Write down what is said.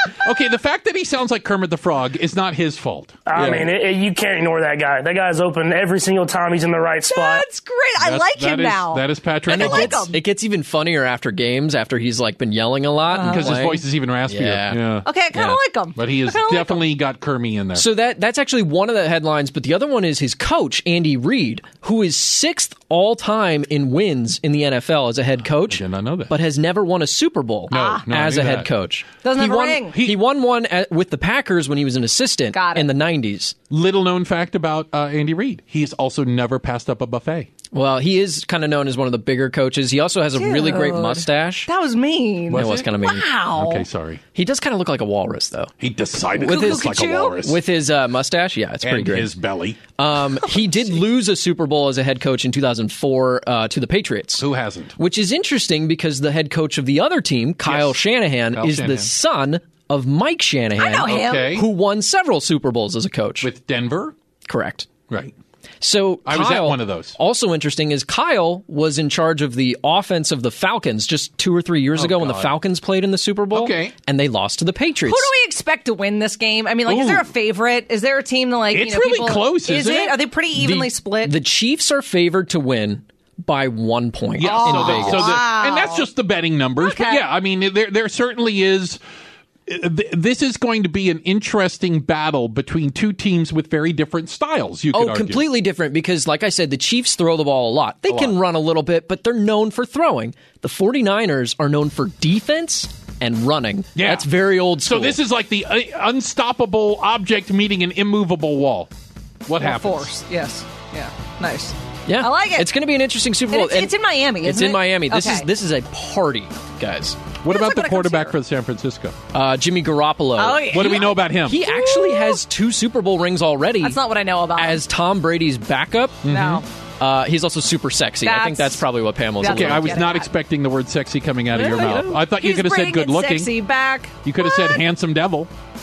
okay, the fact that he sounds like Kermit the Frog is not his fault. I mean, it, it- you can't ignore that guy. That guy's open every single time he's in the right spot. That's great. I That's- like that him is- now. That is Patrick. And it, Mahomes. like gets, him. it gets even funnier after games, after he's like been yelling a lot Uh-huh. and because his playing. voice is even raspier. Yeah. okay, I kind of Yeah. like him. But he has I kinda like him. definitely got Kermit in there. So that that's actually one of the headlines, but the other one is his coach Andy Reid, who is sixth all time in wins in the NFL as a head coach. Ah, I did not know that. but has never won a Super Bowl no, I as knew a head that. coach. Ah. Doesn't he have a won, ring. He, won one at, with the Packers when he was an assistant Got it. in the '90s. Little known fact about uh, Andy Reid: he's also never passed up a buffet. Well, he is kind of known as one of the bigger coaches. He also has a really great Dude. mustache. That was mean. That was kind of mean. wow. Okay, sorry. He does kind of look like a walrus, though. He decided With he looks his- like a Cuckoo? walrus With his uh, mustache, yeah, it's pretty and great. his belly. Um, he did lose a Super Bowl as a head coach in 2004 uh, to the Patriots. Who hasn't? Which is interesting because the head coach of the other team, Kyle Yes. Shanahan, Kyle is Shanahan. the son of Mike Shanahan, I know him. Okay. who won several Super Bowls as a coach. With Denver, Correct. right? So I was at Kyle- one of those. Also interesting is Kyle was in charge of the offense of the Falcons just two or three years ago when the Oh, God. Falcons played in the Super Bowl. Okay. and they lost to the Patriots. Who do we expect to win this game? I mean, like, is Ooh. there a favorite? Is there a team that, like, you It's know, really people- close, is isn't it? Are they pretty the, evenly split? The Chiefs are favored to win by one point. Yes. in so they, Vegas. so the, and that's just the betting numbers. But Okay. yeah, I mean, there there certainly is. uh, th- This is going to be an interesting battle between two teams with very different styles. You could Oh, argue. completely different because, like I said, the Chiefs throw the ball a lot. They can run a little bit, but they're known for throwing. The 49ers are known for defense and running. Yeah. That's very old So school. this is like the uh, unstoppable object meeting an immovable wall. What Or happens? force. Yes. Yeah. Nice. yeah. I like it. It's going to be an interesting Super And Bowl. it's, and it's in Miami. It's isn't in it? Miami. This Okay. is this is a party, guys. What about That's like when the it comes quarterback here. for San Francisco? Uh, Jimmy Garoppolo. Um, Oh, yeah. What do we know about him? He actually has two Super Bowl rings already. That's not what I know about. As Tom Brady's backup. no. Uh, he's also super sexy. I think That's- that's probably what Pamela's. that's a okay, little I was Get it not out. expecting the word "sexy" coming out of your Yeah, mouth. yeah. I thought you He's could have said bringing "good looking." Sexy back. You could have said "handsome devil."